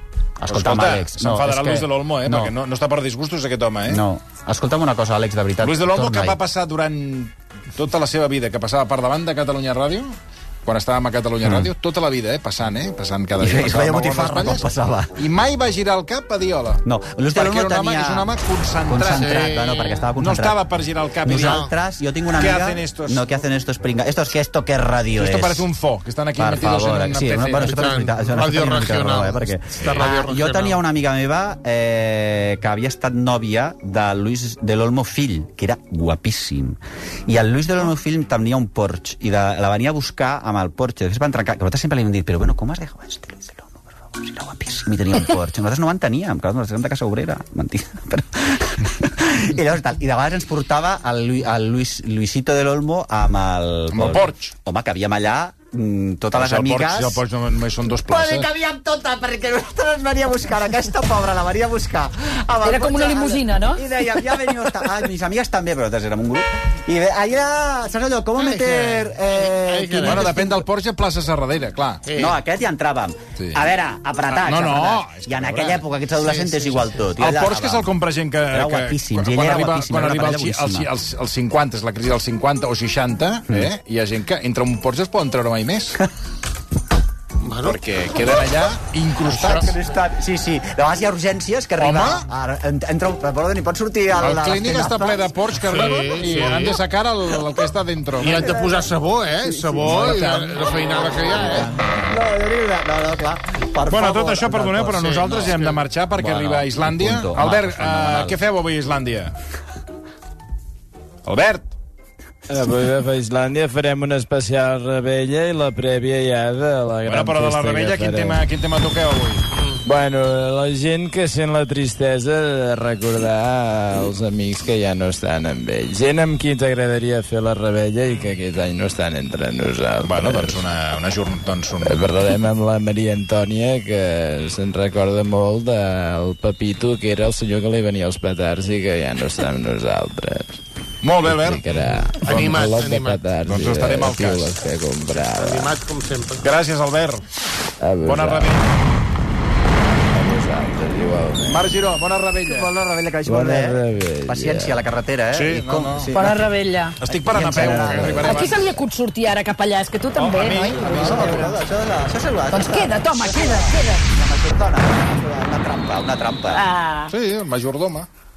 Escolta'm, Àlex. S'enfadarà és no, Luis de l'Olmo, eh? No, Perquè no, no està per disgustos, aquest home, eh? no. Escolta'm una cosa, Àlex, de veritat. Luis de l'Olmo, que torna-hi. va passar durant tota la seva vida, que passava per davant de Catalunya Ràdio, quan estàvem a Catalunya Ràdio, tota la vida, eh, passant, eh, passant cada Mm. I dia. es veia Passàvem botifarra algunes quan balles, passava. I mai va girar el cap a dir hola. No, l'Ús de perquè l'Olmo era un home, tenia- és un home concentrat. Concentrat, Sí. bueno, perquè estava No concentrat. estava per girar el cap i dir... Nosaltres, yo tengo una ¿Qué amiga... hacen estos? No, ¿qué hacen estos pringados? ¿Estos qué? ¿Esto qué radio Esto es? parece un fo, que están aquí per metidos favor, en una sí, PC. no, bueno, això t'ho Estan explica- això n'has radio tenit una mica de raó, eh, regional. perquè, Està radio ah, jo regional. tenia una amiga meva eh, que havia estat nòvia de Luis de l'Olmo Fill, que era guapíssim. I el Luis de l'Olmo Fill tenia un Porsche, i de, la venia a buscar amb el Porsche. Després van trencar, que nosaltres sempre li hem dit, però bueno, com has deixat este Luis de l'Olmo? per favor, si era guapíssim i tenia un Porsche. Nosaltres no en teníem, clar, nosaltres érem de casa obrera. Mentida, però... I llavors, tal, i de vegades ens portava el, Lu- el Luis, Luisito de l'Olmo amb el... Amb el Porsche. Home, que havíem allà mm, totes les Si el amigues... Porsche- si el Porsche només- només són dos Poder que places. havíem tota, perquè nosaltres ens venia a buscar, aquesta pobra la venia a buscar. Amb el Era com cotxe una limusina, no? I deia, ja veniu... Ah, mis amigues també, però nosaltres érem un grup. I de, ahí era, saps allò, com meter... Eh, que- Bueno, depèn del Porsche, places a darrere, clar. Sí. No, aquest ja entràvem. Sí. A veure, apretats, Ah, no, eh. no, és apretats. que I en a aquella veure. època, aquests adolescents és igual tot. I El allà Porsche que se'l anàvem. compra gent que... Era que- guapíssim, quan- ell quan era arriba, guapíssim, Quan era una arriba parella als, als, boníssima. als, als 50, és la crisi dels 50 o 60, Mm. eh? hi ha gent que entre un Porsche es poden treure mai més. Bueno, Perquè queden allà incrustats. Que no està... Sí, sí. De vegades hi ha urgències que arriba... Home! Entra, perdona, i pot sortir... A El la, clínic està ple de porcs que arriben i sí. han de sacar el, el que està dentro. I han de posar sabó, eh? Sabó i la, la feinada que hi ha, eh? No, jo dic, no, no, clar. Per Bueno, tot favor, això, perdoneu, però Sí, nosaltres no, ja hem sí. de marxar perquè Bueno, arriba a Islàndia. un punto. Home, Albert, pues fenomenal. eh, què feu avui a Islàndia? Albert! Avui a Islàndia farem una especial rebella i la prèvia ja de la gran Bueno, però de la festa que rebella, quin farem. tema, quin tema toqueu avui? Bueno, la gent que sent la tristesa de recordar els amics que ja no estan amb ells. Gent amb qui t'agradaria fer la rebella i que aquest any no estan entre nosaltres. Bueno, doncs una, una jornada... Doncs un... Eh, Parlarem amb la Maria Antònia, que se'n recorda molt del Pepito, que era el senyor que li venia els petards i que ja no està amb nosaltres. Molt bé, Albert. Ficarà Animat, un lot de animat. petards Doncs i de estarem al cas. piules que comprava. Animat com sempre. Gràcies, Albert. A vosaltres, Bona rebella. A vosaltres, igualment. Marc Giró, bona rebella. Bona rebella, que vagi Bona molt bé. rebella. eh? Paciència a la carretera, eh? Sí, I no, no. Sí. Bona rebella. Estic parant a peu, que arribaré A qui abans. se li acut sortir ara cap allà? És que tu també, mi, no? a mi se Això és la- això és la- Doncs queda't, home, queda't, queda't. La majordona, una trampa, una trampa. Ah. Sí, el majordoma.